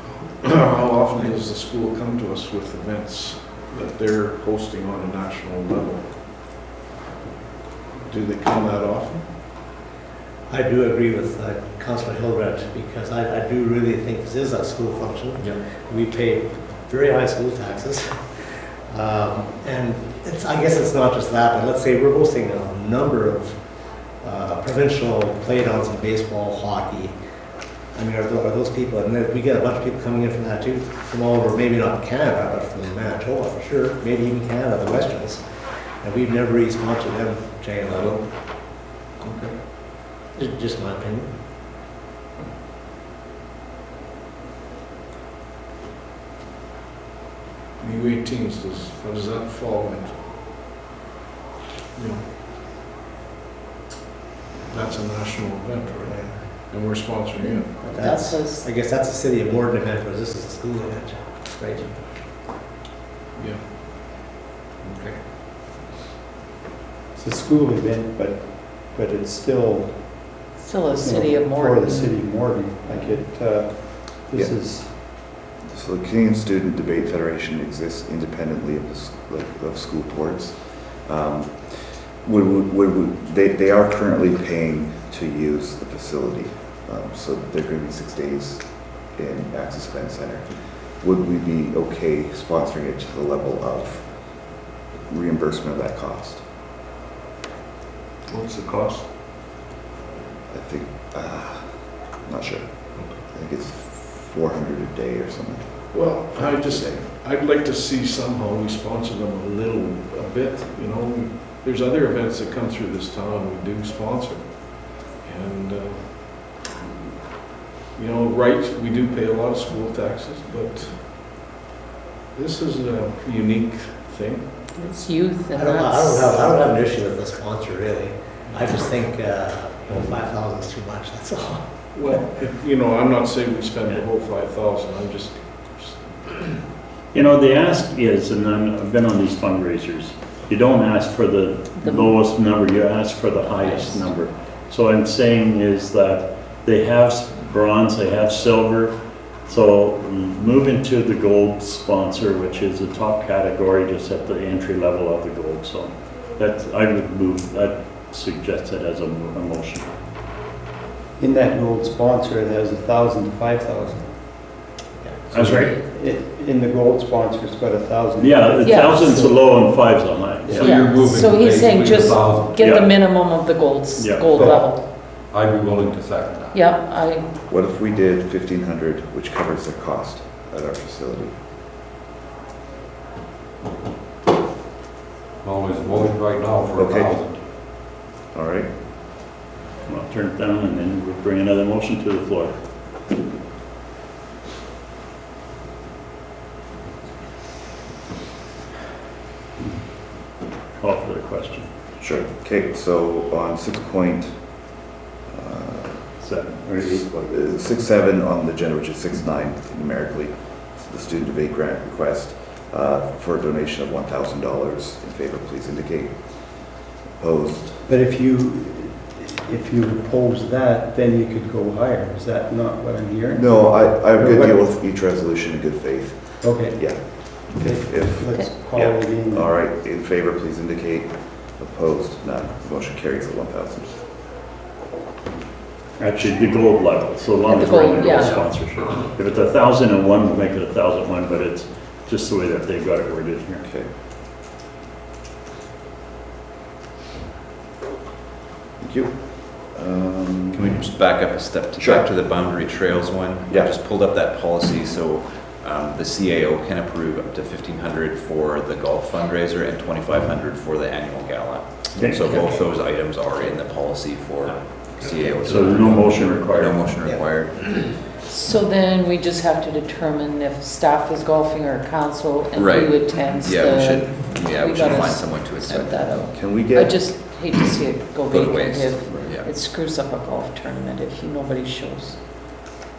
How often does the school come to us with events that they're hosting on a national level? Do they come that often? I do agree with uh, Councilor Hilbert, because I, I do really think this is a school function. We pay very high school taxes. Um, And it's, I guess it's not just that, but let's say we're hosting a number of uh, provincial playdowns in baseball, hockey. I mean, are tho- are those people, and then we get a bunch of people coming in from that too, from all over, maybe not Canada, but from Manitoba for sure, maybe even Canada, the Westerns. And we've never really sponsored them, Jay Leno, Okay. Ju- just my opinion. The U eighteens, does, what does that fall into? You know, That's a national event, right? And we're sponsoring it. But That's that's, his, I guess that's a city of Warden event, whereas this is a school event, right? Yeah. Okay. It's a school event, but, but it's still. still a you know, city of For the Morton. city of Morton, like it, uh, this Yeah. is, So the Canadian Student Debate Federation exists independently of the, s- like, of school boards. Um, Would, would- would, would- they, they are currently paying to use the facility. Um, So they're going to be six days in Access Event Center. Would we be okay sponsoring it to the level of reimbursement of that cost? What's the cost? I think, uh, not sure. I think it's four hundred a day or something. Well, I just, A day. I'd like to see somehow we sponsor them a little, a bit, you know, we- there's other events that come through this town we do sponsor. And, uh, you know, right, we do pay a lot of school taxes, but this is a unique thing. It's youth I and don't, I don't have, I that's, don't have an issue with the sponsor really. I just think, uh, you know, five thousand is too much, that's all. Well, you know, I'm not saying we spend the whole five thousand, I'm just, You know, the ask is, and I'm- I've been on these fundraisers, you don't ask for the The- lowest number, you ask for the highest Highest. number. So what I'm saying is that they have s- bronze, they have silver, so move into the gold sponsor, which is the top category, just at the entry level of the gold, so that's, I would move, I'd suggest it as a mo- a motion. in that gold sponsor, it has a thousand to five thousand. That's right. It, in the gold sponsor, it's got a thousand. Yeah, the Yeah. thousand's the low and five's the high. Yeah. So you're yeah, moving. so he's saying basically just above. get Yeah. the minimum of the gold, s- Yeah. gold level. I'd be willing to second that. Yep, I, What if we did fifteen hundred, which covers their cost at our facility? Well, there's a motion right now for a Okay. thousand. All right, I'll turn it down and then we'll bring another motion to the floor. Call for the question. sure. Okay, so on six point, uh, Seven or eight. uh, six seven on the agenda, which is six nine numerically, it's the student debate grant request uh, for a donation of one thousand dollars. In favor, please indicate. Opposed? But if you, if you oppose that, then you could go higher. Is that not what I'm hearing? No, I, I'm gonna deal with each resolution in good faith. Okay, Yeah. If, if, let's call it in. all right, in favor, please indicate. Opposed? None. Motion carries at one thousand. Actually, the gold level, so long The as we're in gold, the gold yeah. sponsorship. If it's a thousand and one, we'll make it a thousand one, but it's just the way that they've got it worded here. Okay. Thank you. Um, Can we just back up a step to, Sure. back to the boundary trails one? Yeah. I just pulled up that policy, so um, the CAO can approve up to fifteen hundred for the golf fundraiser and twenty-five hundred for the annual gala. Okay. So both those items are in the policy for CAO. to So there's no approve. motion required. No motion required. so then we just have to determine if staff is golfing or council and Right. who attends the. Yeah, we should, yeah, we we should gotta find someone to accept Send that that. out. Can we I get, just hate to see it go Go to vacant waste. if Yeah. it screws up a golf tournament if nobody shows.